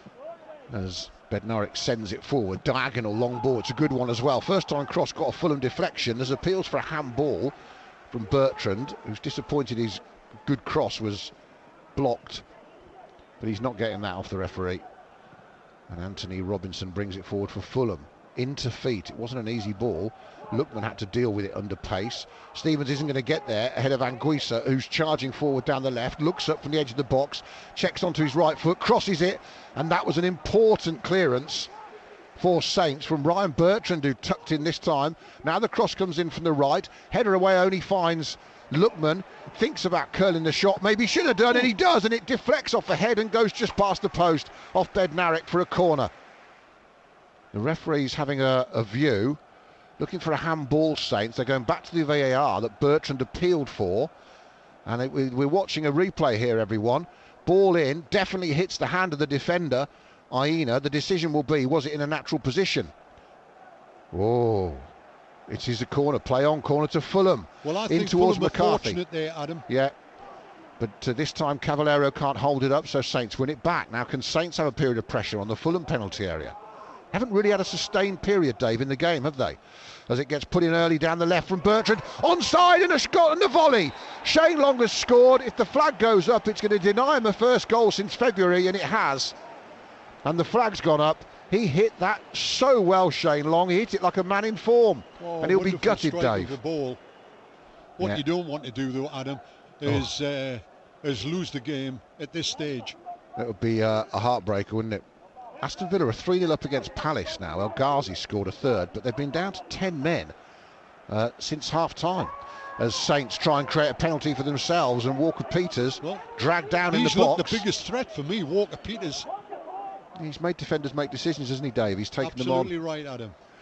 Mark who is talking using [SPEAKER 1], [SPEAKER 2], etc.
[SPEAKER 1] as Bednarek sends it forward. Diagonal long ball. It's a good one as well. First time cross got a Fulham deflection. There's appeals for a handball from Bertrand, who's disappointed his good cross was blocked. But he's not getting that off the referee. And Anthony Robinson brings it forward for Fulham. Into feet. It wasn't an easy ball. Lookman had to deal with it under pace. Stephens isn't going to get there ahead of Anguissa, who's charging forward down the left, looks up from the edge of the box, checks onto his right foot, crosses it, and that was an important clearance for Saints from Ryan Bertrand, who tucked in this time. Now the cross comes in from the right. Header away only finds Lookman. Thinks about curling the shot. Maybe should have done, and he does, and it deflects off the head and goes just past the post off Bednarek for a corner. The referee's having a, a view looking for a handball Saints. They're going back to the VAR that Bertrand appealed for. And it, we, we're watching a replay here, everyone. Ball in, definitely hits the hand of the defender, Aina. The decision will be was it in a natural position? Oh, it is a corner. Play on, corner to Fulham.
[SPEAKER 2] Well, I
[SPEAKER 1] in
[SPEAKER 2] think
[SPEAKER 1] towards
[SPEAKER 2] Fulham
[SPEAKER 1] McCarthy.
[SPEAKER 2] there, Adam.
[SPEAKER 1] Yeah. But uh, this time Cavaleiro can't hold it up, so Saints win it back. Now, can Saints have a period of pressure on the Fulham penalty area? Haven't really had a sustained period, Dave, in the game, have they? As it gets put in early down the left from Bertrand. Onside and a shot and a volley. Shane Long has scored. If the flag goes up, it's going to deny him a first goal since February, and it has. And the flag's gone up. He hit that so well, Shane Long. He hit it like a man in form.
[SPEAKER 2] Oh,
[SPEAKER 1] and he'll be gutted, Dave.
[SPEAKER 2] The ball. What yeah. you don't want to do, though, Adam, is uh, is lose the game at this stage.
[SPEAKER 1] It would be uh, a heartbreaker, wouldn't it? Aston Villa are 3 0 up against Palace now. El Ghazi scored a third, but they've been down to 10 men uh, since half time. As Saints try and create a penalty for themselves, and Walker Peters
[SPEAKER 2] Well,
[SPEAKER 1] dragged down in the box.
[SPEAKER 2] the biggest threat for me, Walker Peters.
[SPEAKER 1] He's made defenders make decisions, hasn't he, Dave? He's taken
[SPEAKER 2] Absolutely
[SPEAKER 1] them
[SPEAKER 2] right, Adam.